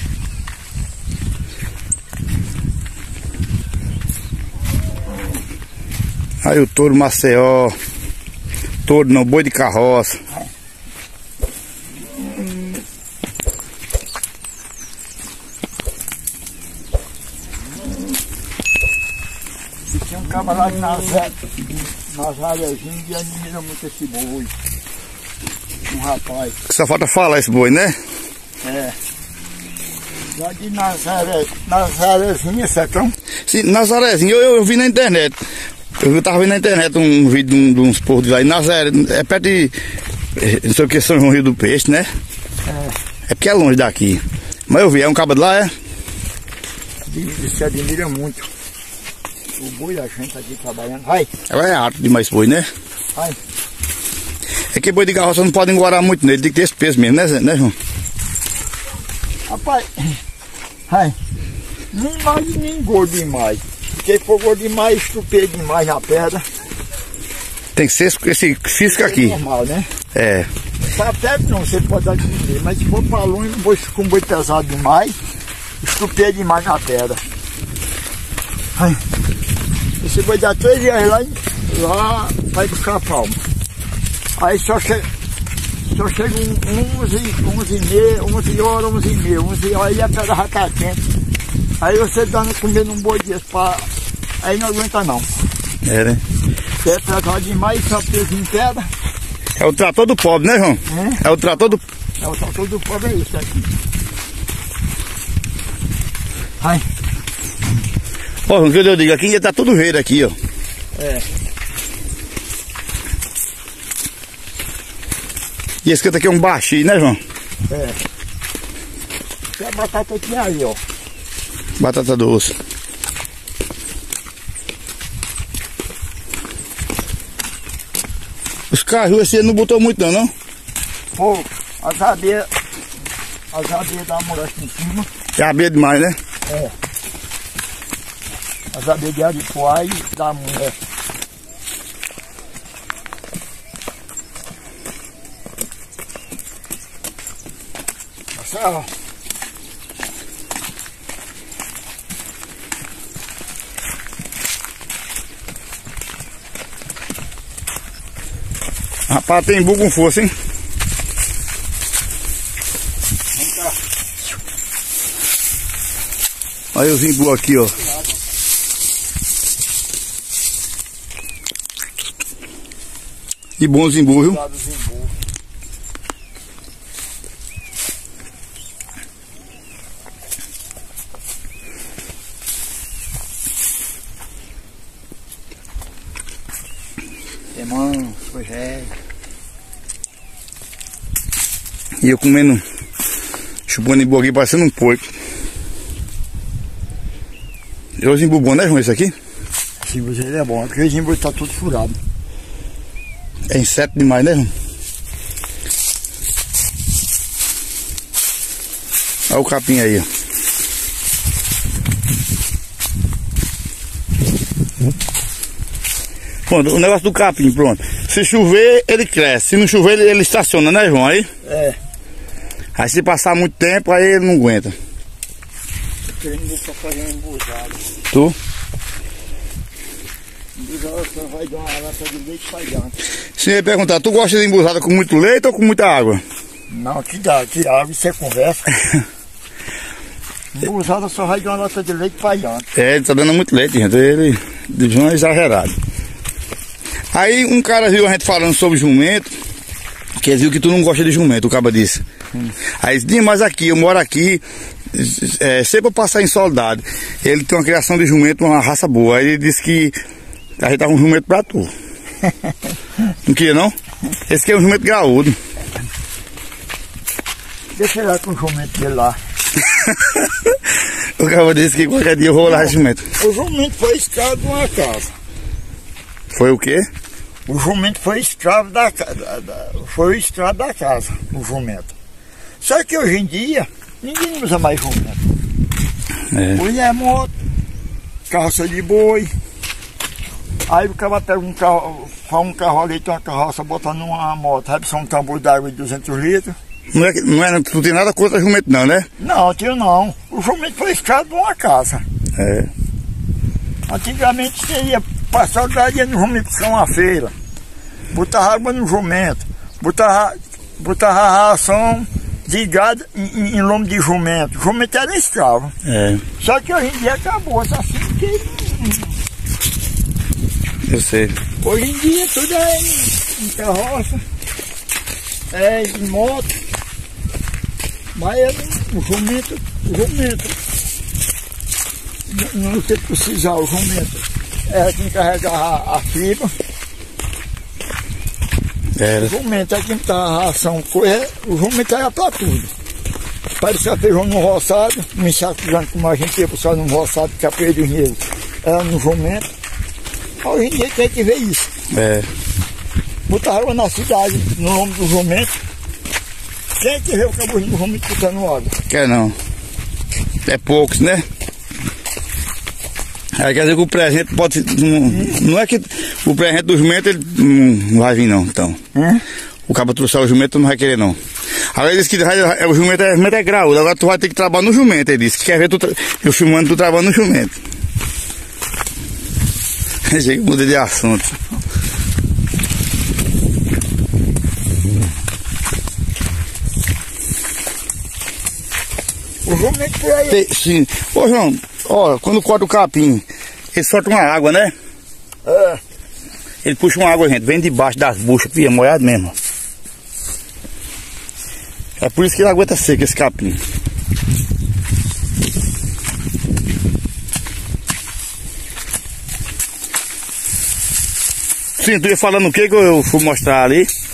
Aí o touro Maceió. Touro não, boi de carroça. Tinha um cara lá de Nazaré, Nazarezinho e admira muito esse boi. Um rapaz. Só falta falar esse boi, né? É. Lá de Nazaré, Nazarezinho, sertão? Sim, Nazarezinho, eu, eu vi na internet. Eu tava vendo na internet um vídeo de, um, de uns porros de lá. E Nazaré, é perto de. eh, Não sei o que, São João Rio do Peixe, né? É. É porque é longe daqui. Mas eu vi, é um cabo de lá, é? Se admira muito. O boi da gente aqui trabalhando. Vai, Ela é alto demais esse boi, né? vai. É que boi de carroça não pode engorar muito nele, tem que ter esse peso mesmo, né, Zé? né João? Rapaz, vai. Nem mais nem gordo demais. Porque for gordo demais, estupeia demais na pedra. Tem que ser esse, esse físico aqui. Normal, né? É. Pra perto não, você pode admitir. Mas se for pra longe, boi com um boi pesado demais, estupeia demais na pedra. Ai. Esse boi dá três dias lá, lá vai buscar a palma. Aí só chega, só chega um 11, 11 e meia, 11 horas, 11 e meia, 11 horas, aí a pedra já tá quente. Aí você dando comendo um boi desse, pra, aí não aguenta não. É, né? É pesado demais, só peso em pedra, É o trator do pobre, né, João? É. É o trator do. é o trator do pobre é isso aqui. Ai. Ó, o que eu digo aqui, já tá tudo verde aqui, ó. É. E esse canto aqui é um baixinho, né, João? É. Tem a batata aqui aí, ó. Batata doce. Os carros esse não botou muito não, não? Pô, as abelhas. As abelhas da mulher aqui em cima. É abelha demais, né? É. As abelhas de Aripuá e da mulher. Marcelo. Rapaz, tem bu com força, hein? Vem cá. Olha os imbu aqui, ó. E bons imbu, viu? Zimbu. Irmão, Rogério. E eu comendo, chupando imbu aqui, parecendo um porco. Os imbu bom, né, João, esse aqui? Sim, você é bom, porque o Zimbu tá tudo furado. É inseto demais, né? Olha o capim aí, ó. Pronto, o negócio do capim, pronto. Se chover, ele cresce. Se não chover, ele, ele estaciona, né, João? Aí, É. aí se passar muito tempo, aí ele não aguenta. Querendo pra fazer uma embusada. Tu? Vai dar uma lata de leite dentro. Se eu perguntar, tu gosta de embusada com muito leite ou com muita água? Não, aqui dá, aqui água você conversa. Embusada só vai dar uma lata de leite dentro. É, ele tá dando muito leite, gente. Ele, de João é exagerado. Aí um cara viu a gente falando sobre jumento, que ele viu que tu não gosta de jumento, o caba disse. Aí ele disse, mas aqui, eu moro aqui, é, sempre eu passar em soldado. Ele tem uma criação de jumento, uma raça boa. Aí ele disse que a gente tava um jumento pra tu. não queria não? Esse aqui é um jumento graúdo. Deixa ele lá com o jumento dele lá. o caba disse que qualquer dia eu vou lá jumento. O jumento foi escravo de uma casa. Foi o quê? O jumento foi escravo da, ca- da, da foi o escravo da casa, o jumento. Só que hoje em dia, ninguém usa mais jumento. É. Hoje é moto, carroça de boi. Aí o cara pega um carro, faz um carro ali, tem uma carroça, bota numa moto, precisar um tambor d'água de 200 litros. Não é, não é, tu tem nada contra jumento não, né? Não, tio não. O jumento foi escravo de uma casa. É. Antigamente você ia passar o dia no jumento buscar uma feira. Botava água no jumento. Botava, botava ração de gado em, em, lombo de jumento. O jumento era escravo. É, Só que hoje em dia acabou, assim que eu sei. hoje em dia tudo é em, carroça, é em moto, mas é o jumento, o jumento. Não, não tem que precisar, o jumento. É quem carrega a, a fibra, Era. o jumento é quem tá a ração, coisa, o jumento era pra tudo. Parecia feijão no roçado, um enxacujando como a gente ia buscar no roçado, que a perda dinheiro era no jumento. Hoje em dia que ver isso. É. Botaram na cidade, no nome do jumento. Quem é que vê o caburinho do jumento botando água? Quer não. É poucos, né? Aí quer dizer que o presente pode. Não, não é que o presente do jumento ele não vai vir não, então. Hum? O cabo trouxer o jumento não vai querer não. Agora ele disse que vai- o jumento é, jumento é graúdo, agora tu vai ter que trabalhar no jumento, ele disse. Que quer ver tu, eu filmando tu trabalhando no jumento. Achei que muda de assunto. O jumento por aí. Tem- sim. Ô João, ó, quando corta o capim, ele solta uma água, né? É, Ele puxa uma água, gente, vem debaixo das buchas, filha, molhado mesmo. É por isso que ele aguenta seco esse capim. Sim, tu ia falando o que que eu fui mostrar ali?